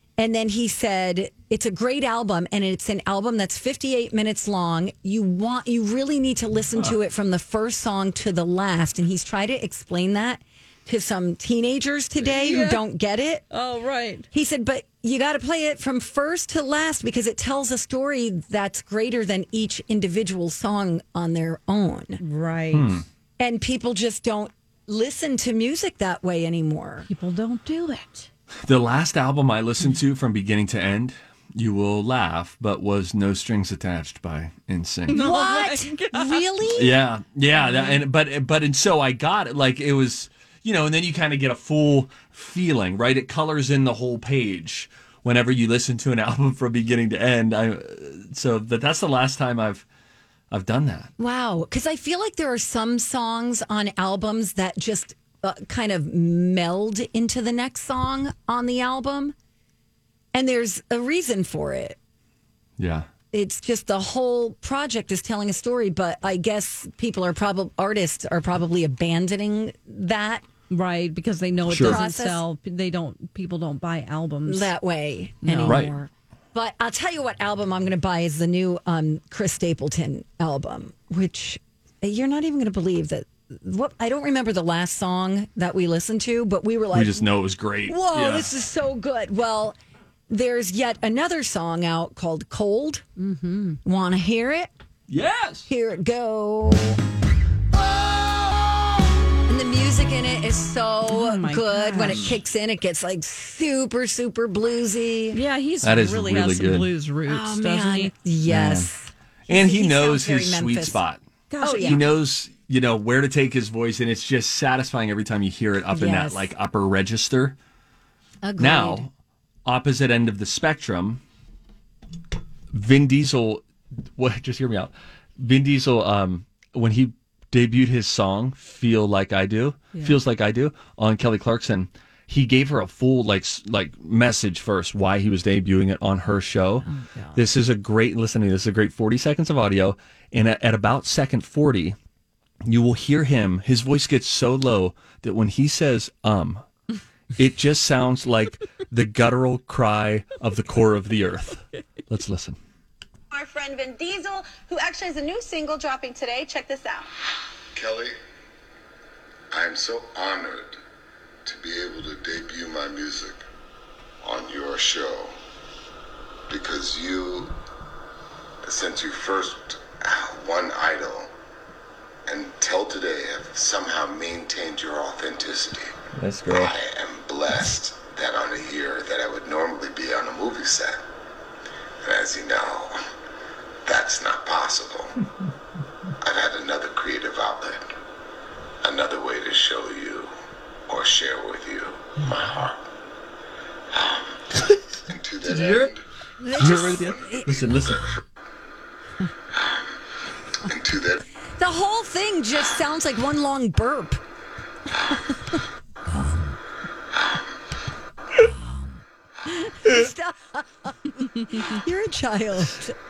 And then he said, it's a great album and it's an album that's 58 minutes long. You want you really need to listen to it from the first song to the last and he's tried to explain that to some teenagers today who don't get it. Oh, right. He said, but you got to play it from first to last because it tells a story that's greater than each individual song on their own. Right. Hmm. And people just don't listen to music that way anymore. People don't do it. The last album I listened to from beginning to end, you will laugh, but was No Strings Attached by NSYNC. What? Really? Yeah, yeah, that, and but but and so I got it. Like it was, you know, and then you kind of get a full feeling, right? It colors in the whole page whenever you listen to an album from beginning to end. I so that that's the last time I've I've done that. Wow. Because I feel like there are some songs on albums that just uh, kind of meld into the next song on the album. And there's a reason for it. Yeah. it's just the whole project is telling a story, but I guess people are probably artists are probably abandoning that Right, because they know it Sure. doesn't Process. sell. They don't. People don't buy albums. that way Right. anymore. But I'll tell you what album I'm going to buy is the new um, Chris Stapleton album, which you're not even going to believe that. What I don't remember the last song that we listened to, but we were like, We just know it was great. "Whoa, Yeah. this is so good." Well, there's yet another song out called "Cold." Mm-hmm. Want to hear it? yes. Here it go. And the music in it is so my good. When it gosh. kicks in, it gets like super, super bluesy. Yeah, he's That is really, really has some good. blues roots, Oh, doesn't he? Yes. And he, He knows sounds his very sweet Memphis. spot. Gosh, Oh, yeah. He knows, you know, where to take his voice, and it's just satisfying every time you hear it up in Yes. that like upper register. Agreed. Now, opposite end of the spectrum, Vin Diesel. What? Just hear me out. Vin Diesel. Um, when he debuted his song "Feel Like I Do," feels like I do on Kelly Clarkson. He gave her a full like s- like message first why he was debuting it on her show. this is a great listen to me, This is a great forty seconds of audio, and at, at about second forty, you will hear him. His voice gets so low that when he says um, It just sounds like the guttural cry of the core of the earth. Let's listen. our friend Vin Diesel, who actually has a new single dropping today. Check this out. Kelly, I am so honored to be able to debut my music on your show because you, since you first won Idol and till today, have somehow maintained your authenticity. Nice girl. I am blessed that on a year that I would normally be on a movie set. And as you know, that's not possible. I've had another creative outlet, another way to show you or share with you my heart. Um, and to that you hear it? end, Listen, listen. and to that The whole thing just sounds like one long burp. Stop. You're a child.